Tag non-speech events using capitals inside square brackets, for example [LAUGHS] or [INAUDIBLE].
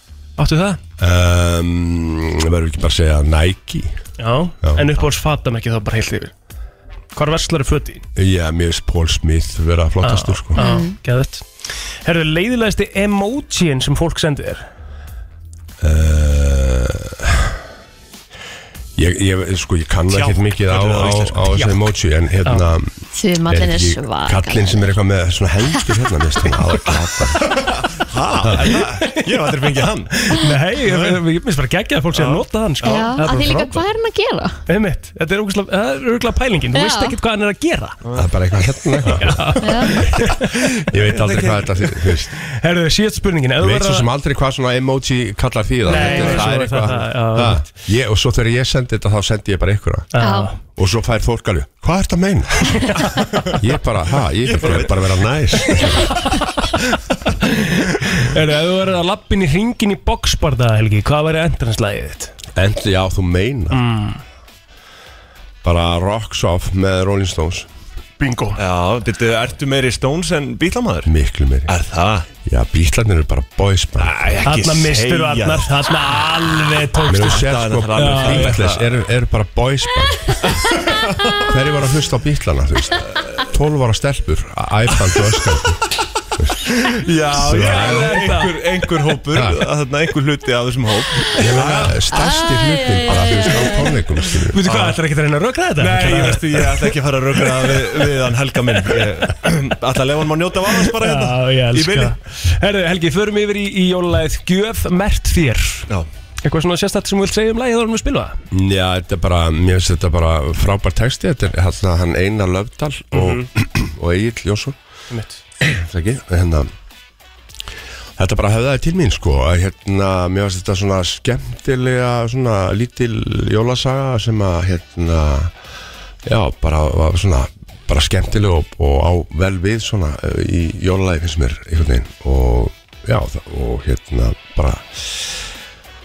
Áttu það? Um, verður ekki bara að segja Nike Já, en uppáhalds fatam ekki þá bara heilt yfir Hvar verslar er föti? Já, mér finnst Paul Smith vera flottastur sko Já, gæðvett Herðu, leiðilegasti emojín sem fólk sendi [LAUGHS] þér uh, ég, ég, sko, ég kann Tjá, ekki mikið á, hvernig er á, það á á íslensku? þessu Tjá. emoji en hérna Því mallin er ekki svakalegur. kallinn sem er eitthvað með svona hendur hérna mér finnst hann [LAUGHS] aðgata Ég hef aldrei fengið hann Nei, ég ég- ég minnst bara geggja að fólk sé að nota hann sko. Já, Það að er bara því líka frábært. hvað er hann að gera? Einmitt, þetta er ógeðslega- það er örgulega pælingin Þú Já. veist ekkert hvað hann er að gera það er bara eitthvað hérna eitthvað. ég veit aldrei hvað þetta þýðir, þú veist Herðu, síðast spurningin ef Ég þú veit verður svo að- sem aldrei hvað svona emoji kallar því það, Nei, Þetta er- það nei, svo er er það eitthvað það, já, Ha, ég- og svo þegar ég sendi þetta þá sendi ég bara ykkur Já. og svo fær fólk alveg hvað ert að [LAUGHS] meina? ég bara, ha, ég er bara, bara að vera næs Herðu, ef þú verður að lappin í ringin í boxbarda, Helgi Hvað væri endranslægið þitt? Endli, já, þú meina Bara Rocks Off með Rolling Stones Bingo Já, byrju, ertu meiri Stones en Bílamaður? Miklu meiri Er það? Já, bítlarnir eru bara boys bara Þarna mistur og Arnar, þarna alveg Mér tókstu þú sér það er sko, það alveg já, fínt. Beatles eru, eru bara boys bara [LAUGHS] Hverju var að hlusta á bítlana, þú veist 12 ára stelpur, æfand og öskar [LAUGHS] Já, já, einhver, einhver- einhver hópur Þannig einhver hluti af þessum hóp Ég meina, stærsti hlutin bara, þú veist, á tónleikum skilur. Veitu hvað, ætlar ekki að reyna að rökra þetta? Nei, ég veistu, ég ætla ekki að fara að rögra við, við hann Helga minn Alltaf lefa hann má njóta varans bara Já, ég hérna Í elska beinni. Herru, Helgi, förum yfir í, í jólalæð Gjöf mert þér Já. Eitthvað svona sérstætt sem þú vilt segja um lægið árum við spilum það? Já, þetta er bara, mér finnst þetta bara frábær texti, þetta er hérna hann Einar Löfdal og, [CLEARS THROAT] og Egil Jónsson [CLEARS THROAT] Einmitt. Það ekki, hérna Þetta bara höfðaði til mín sko að hérna, mér finnst þetta svona skemmtilega svona lítil jólasaga sem að hérna já, bara var svona bara skemmtileg og, og á vel við svona eh, í jólalagi finnst mér einhvern veginn og já, það- og hérna bara